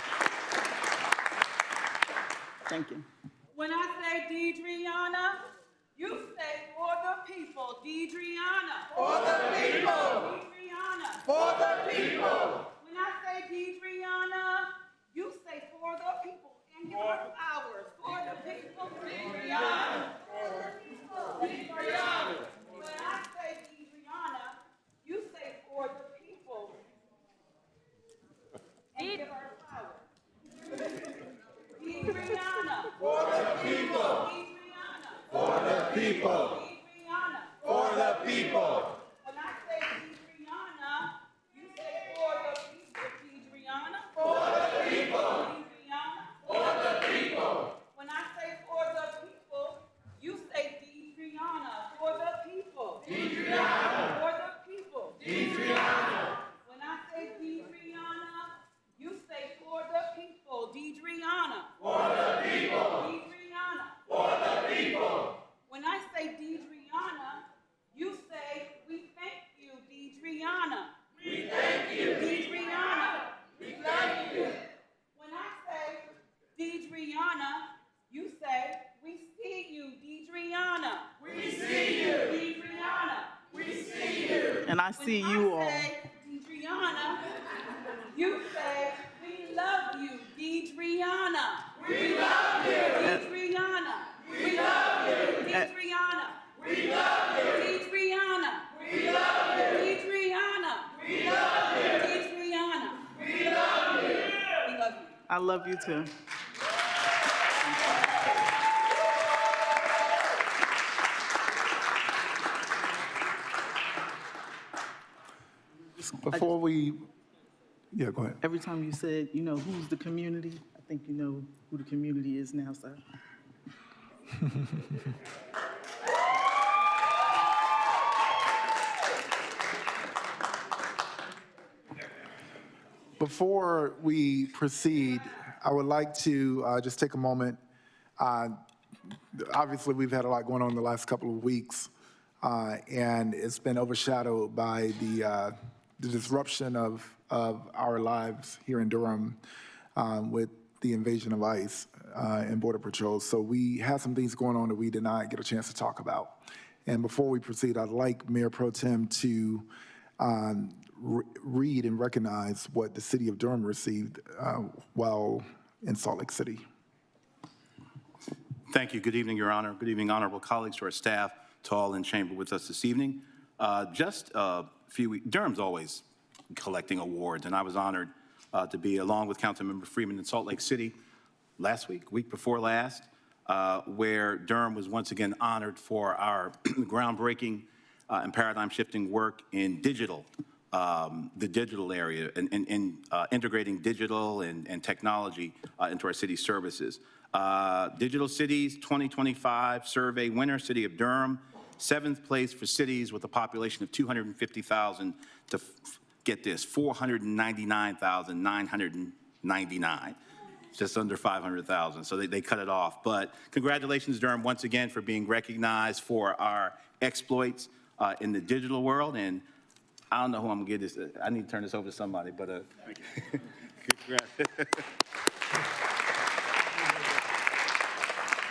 Thank you. When I say Deidreana, you say for the people, Deidreana. For the people. Deidreana. For the people. When I say Deidreana, you say for the people and give us ours. For the people, Deidreana. For the people, Deidreana. When I say Deidreana, you say for the people and give us ours. Deidreana. For the people. For the people. When I say Deidreana, you say for the people. Deidreana. For the people. Deidreana. For the people. When I say for the people, you say Deidreana. For the people. Deidreana. For the people. Deidreana. When I say Deidreana, you say for the people. Deidreana. For the people. Deidreana. When I say Deidreana, you say, "We thank you, Deidreana." We thank you, Deidreana. We thank you. When I say Deidreana, you say, "We see you, Deidreana." We see you, Deidreana. We see you. And I see you When all. I say Deidreana, you say, "We love you, Deidreana." We love you, Deidreana. We love you, Deidreana. Deidreana. We love you. Deidreana. We love you. Deidreana. We love you. We love you. I love you too. Before we, yeah, go ahead. Every time you said, you know, who's the community, I think you know who the community is now, sir. Before we proceed, I would like to uh, just take a moment. Uh, Obviously, we've had a lot going on in the last couple of weeks, uh, and it's been overshadowed by the uh, the disruption of, of our lives here in Durham um, with the invasion of ICE uh, and Border Patrol. So we had some things going on that we did not get a chance to talk about. And before we proceed, I'd like Mayor Pro Tem to um, re- read and recognize what the city of Durham received uh, while in Salt Lake City. Thank you. Good evening, Your Honor. Good evening, honorable colleagues, to our staff, to all in chamber with us this evening. Uh, Just a few, we- Durham's always collecting awards, and I was honored uh, to be, along with Councilmember Freeman, in Salt Lake City last week, week before last, uh, where Durham was once again honored for our groundbreaking uh, and paradigm-shifting work in digital, um, the digital area, and- and and, uh, integrating digital and and technology uh, into our city services. Uh, Digital Cities 2025 Survey winner, City of Durham, seventh place for cities with a population of 250,000 to, f- get this, 499,999 just under 500,000, so they, they cut it off. But congratulations, Durham, once again, for being recognized for our exploits uh, in the digital world, and I don't know who I'm gonna give this, uh, I need to turn this over to somebody, but, uh,